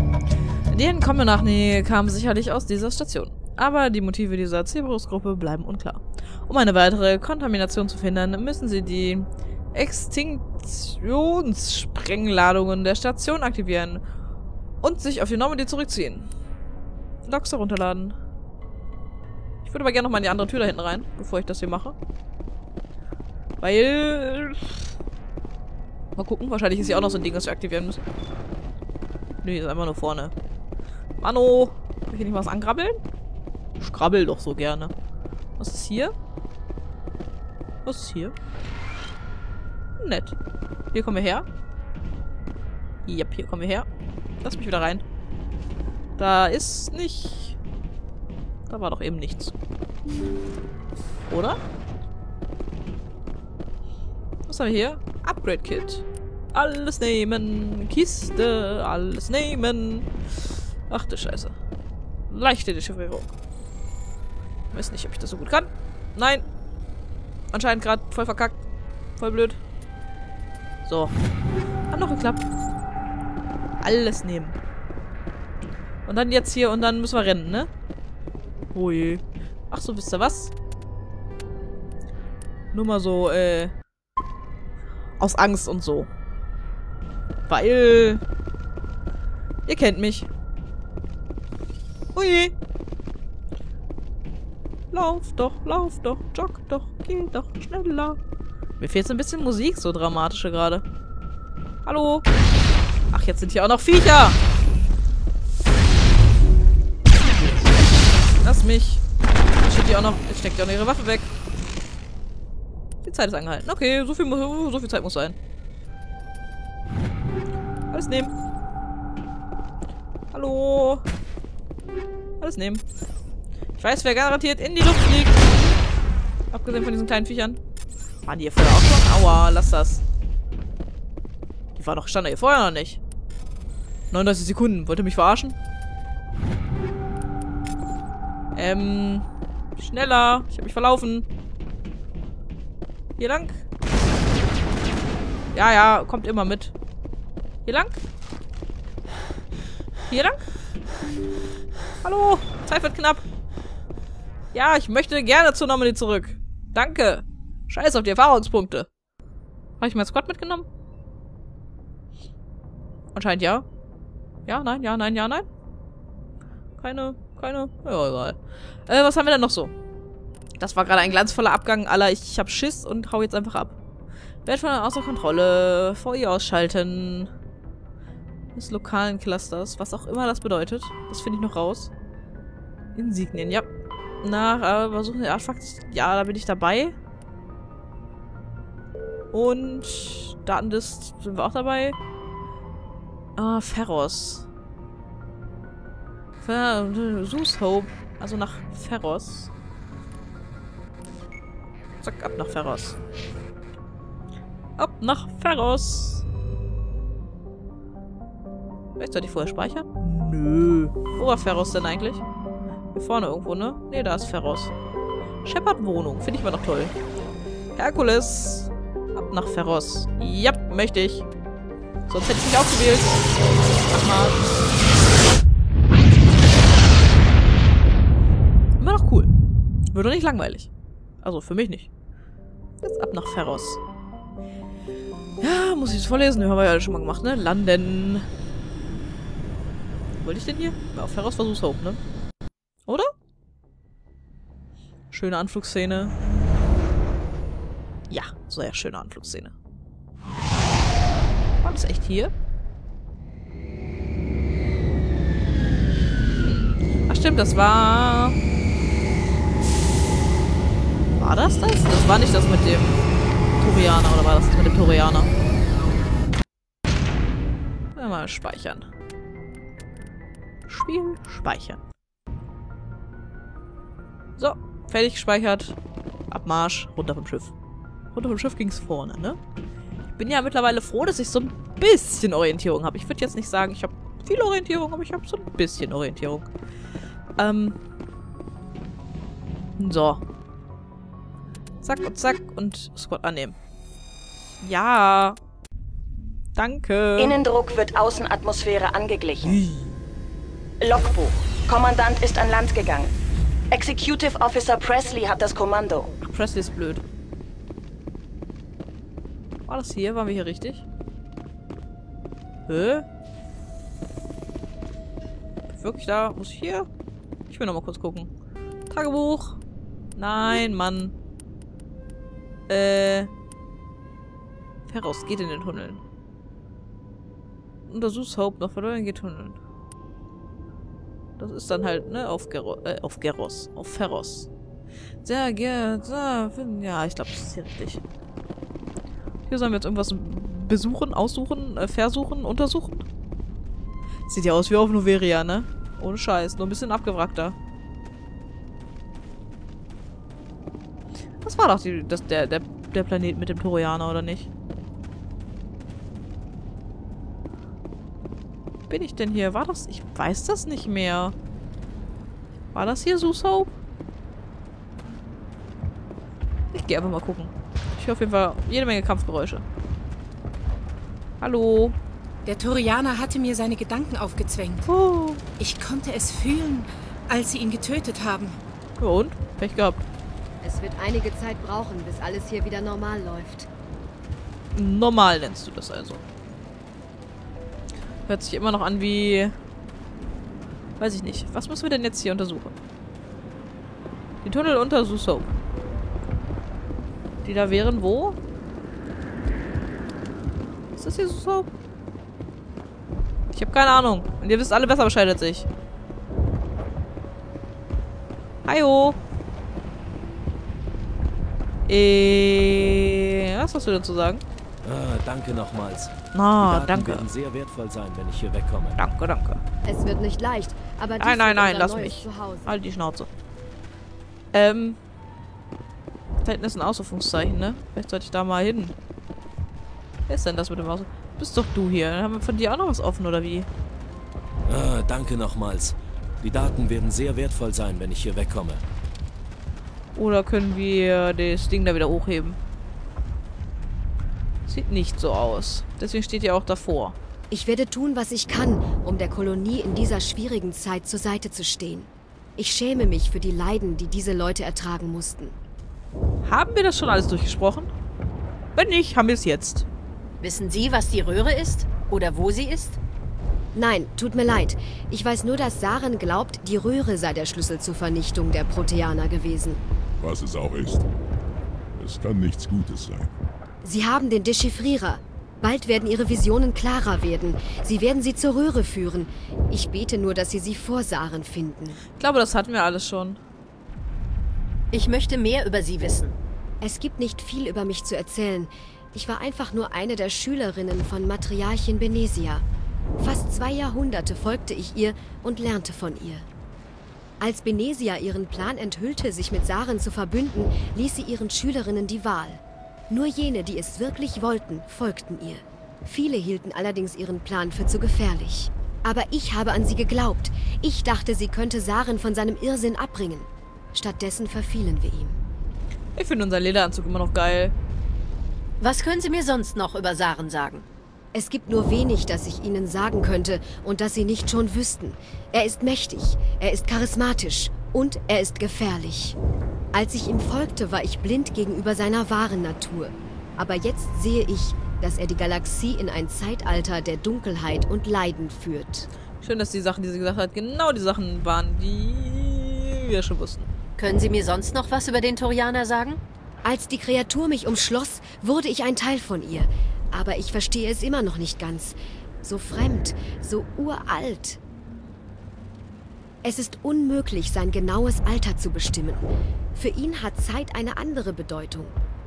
Die entkommene Nachnähe kamen sicherlich aus dieser Station. Aber die Motive dieser Cerberus-Gruppe bleiben unklar. Um eine weitere Kontamination zu verhindern, müssen sie die Extinktionssprengladungen der Station aktivieren und sich auf die Normandy zurückziehen. Logs herunterladen. Ich würde aber gerne noch mal in die andere Tür da hinten rein, bevor ich das hier mache. Weil... Mal gucken, wahrscheinlich ist hier auch noch so ein Ding, das wir aktivieren müssen. Nee, ist einfach nur vorne. Mano! Kann ich hier nicht was angrabbeln? Ich krabbel doch so gerne. Was ist hier? Was ist hier? Nett. Hier kommen wir her. Yep, hier kommen wir her. Lass mich wieder rein. Da ist nicht... Da war doch eben nichts. Oder? Was haben wir hier? Upgrade Kit. Alles nehmen. Kiste. Alles nehmen. Ach du Scheiße. Leichte Dechiffrierung. Weiß nicht, ob ich das so gut kann. Nein. Anscheinend gerade voll verkackt. Voll blöd. So. Hat noch geklappt. Alles nehmen. Und dann jetzt hier und dann müssen wir rennen, ne? Je. Ach so, wisst ihr was? Nur mal so, äh... Aus Angst und so. Weil... Ihr kennt mich. Ui. Lauf doch, lauf doch, jogg doch, geh doch schneller. Mir fehlt so ein bisschen Musik, so dramatische gerade. Hallo? Ach, jetzt sind hier auch noch Viecher. Lass mich. Jetzt steckt die auch noch ihre Waffe weg. Zeit ist angehalten. Okay, so viel, so viel Zeit muss sein. Alles nehmen. Hallo? Alles nehmen. Ich weiß, wer garantiert in die Luft fliegt. Abgesehen von diesen kleinen Viechern. Waren die hier vorher auch schon? Aua, lass das. Die war doch, stand hier vorher noch nicht. 39 Sekunden. Wollt ihr mich verarschen? Ähm, schneller. Ich habe mich verlaufen. Hier lang. Ja, ja, kommt immer mit. Hier lang. Hier lang. Hallo, Zeit wird knapp. Ja, ich möchte gerne zur Normandy zurück. Danke. Scheiß auf die Erfahrungspunkte. Habe ich mein Squad mitgenommen? Anscheinend ja. Ja, nein, ja, nein, ja, nein. Keine, keine. Ja, egal. Äh, was haben wir denn noch so? Das war gerade ein glanzvoller Abgang aller ich, hab Schiss und hau jetzt einfach ab. Wert von außer Kontrolle. VI ausschalten. Des lokalen Clusters. Was auch immer das bedeutet. Das finde ich noch raus. Insignien, ja. Nach, äh, versuchen die Artefakte. Ja, da bin ich dabei. Und Datendist sind wir auch dabei. Ah, Ferros. Fer Zeus Hope. Also nach Ferros. Zack, ab nach Ferros. Ab nach Ferros. Vielleicht sollte ich vorher speichern? Nö. Wo war Ferros denn eigentlich? Hier vorne irgendwo, ne? Ne, da ist Ferros. Shepard Wohnung. Finde ich immer noch toll. Herkules. Ab nach Ferros. Ja, möchte ich. Sonst hätte ich mich ausgewählt. Mach mal. Immer noch cool. Doch nicht langweilig. Also für mich nicht. Jetzt ab nach Ferros. Ja, muss ich das vorlesen? Haben wir ja schon mal gemacht, ne? Landen. Wollte ich denn hier? Ja, auf Ferros Versuchs Hope, ne? Oder? Schöne Anflugsszene. Ja, sehr schöne Anflugsszene. War das echt hier? Ach stimmt, das war... War das das? Das war nicht das mit dem Torianer, oder war das mit dem Torianer? Mal speichern. Spiel speichern. So, fertig gespeichert. Abmarsch, runter vom Schiff. Runter vom Schiff ging's vorne, ne? Ich bin ja mittlerweile froh, dass ich so ein bisschen Orientierung habe. Ich würde jetzt nicht sagen, ich habe viel Orientierung, aber ich habe so ein bisschen Orientierung. Ähm. So. Zack und zack und Squad annehmen. Ja. Danke. Innendruck wird Außenatmosphäre angeglichen. Logbuch. Kommandant ist an Land gegangen. Executive Officer Presley hat das Kommando. Ach, Presley ist blöd. War das hier? Waren wir hier richtig? Hä? Wirklich da? Muss ich hier? Ich will noch mal kurz gucken. Tagebuch. Nein, Mann. Äh. Ferros geht in den Tunneln. Untersuchs Hope noch verloren geht Tunneln. Das ist dann halt, ne, auf, Gero äh, auf Geros. Auf Ferros. Sehr gerne. Ja, ich glaube, das ist hier richtig. Hier sollen wir jetzt irgendwas besuchen, aussuchen, äh, versuchen, untersuchen. Sieht ja aus wie auf Noveria, ne? Ohne Scheiß. Nur ein bisschen abgewrackter. Das war doch die, das, der, der, der Planet mit dem Torianer, oder nicht? Bin ich denn hier? War das? Ich weiß das nicht mehr. War das hier Sushope? Ich gehe einfach mal gucken. Ich höre auf jeden Fall jede Menge Kampfgeräusche. Hallo? Der Torianer hatte mir seine Gedanken aufgezwängt. Oh. Ich konnte es fühlen, als sie ihn getötet haben. Ja und? Pech gehabt. Es wird einige Zeit brauchen, bis alles hier wieder normal läuft. Normal nennst du das also. Hört sich immer noch an wie... Weiß ich nicht. Was müssen wir denn jetzt hier untersuchen? Die Tunnel unter Susou. Die da wären wo? Ist das hier Susou? Ich habe keine Ahnung. Und ihr wisst alle besser Bescheid als ich. Hallo. Äh, was hast du denn zu sagen? Ah, danke nochmals. Ah, Die Daten danke. werden sehr wertvoll sein, wenn ich hier wegkomme. Danke, danke. Es wird nicht leicht, aber Nein, nein, nein, lass mich. Zuhause. Halt die Schnauze. Ähm. Da hinten ist ein Ausrufungszeichen, ne? Vielleicht sollte ich da mal hin. Wer ist denn das mit dem Aus? Bist doch du hier. Dann haben wir von dir auch noch was offen, oder wie? Ah, danke nochmals. Die Daten werden sehr wertvoll sein, wenn ich hier wegkomme. Oder können wir das Ding da wieder hochheben? Sieht nicht so aus. Deswegen steht ihr auch davor. Ich werde tun, was ich kann, um der Kolonie in dieser schwierigen Zeit zur Seite zu stehen. Ich schäme mich für die Leiden, die diese Leute ertragen mussten. Haben wir das schon alles durchgesprochen? Wenn nicht, haben wir es jetzt. Wissen Sie, was die Röhre ist? Oder wo sie ist? Nein, tut mir leid. Ich weiß nur, dass Saren glaubt, die Röhre sei der Schlüssel zur Vernichtung der Proteaner gewesen. Was es auch ist. Es kann nichts Gutes sein. Sie haben den Dechiffrierer. Bald werden ihre Visionen klarer werden. Sie werden sie zur Röhre führen. Ich bete nur, dass sie sie vor Saren finden. Ich glaube, das hatten wir alles schon. Ich möchte mehr über sie wissen. Es gibt nicht viel über mich zu erzählen. Ich war einfach nur eine der Schülerinnen von Matriarchin Benesia. Fast zwei Jahrhunderte folgte ich ihr und lernte von ihr. Als Benesia ihren Plan enthüllte, sich mit Saren zu verbünden, ließ sie ihren Schülerinnen die Wahl. Nur jene, die es wirklich wollten, folgten ihr. Viele hielten allerdings ihren Plan für zu gefährlich. Aber ich habe an sie geglaubt. Ich dachte, sie könnte Saren von seinem Irrsinn abbringen. Stattdessen verfielen wir ihm. Ich finde unseren Lederanzug immer noch geil. Was können Sie mir sonst noch über Saren sagen? Es gibt nur wenig, das ich Ihnen sagen könnte und das Sie nicht schon wüssten. Er ist mächtig, er ist charismatisch und er ist gefährlich. Als ich ihm folgte, war ich blind gegenüber seiner wahren Natur. Aber jetzt sehe ich, dass er die Galaxie in ein Zeitalter der Dunkelheit und Leiden führt. Schön, dass die Sachen, die sie gesagt hat, genau die Sachen waren, die wir schon wussten. Können Sie mir sonst noch was über den Torianer sagen? Als die Kreatur mich umschloss, wurde ich ein Teil von ihr. Aber ich verstehe es immer noch nicht ganz. So fremd, so uralt. Es ist unmöglich, sein genaues Alter zu bestimmen. Für ihn hat Zeit eine andere Bedeutung.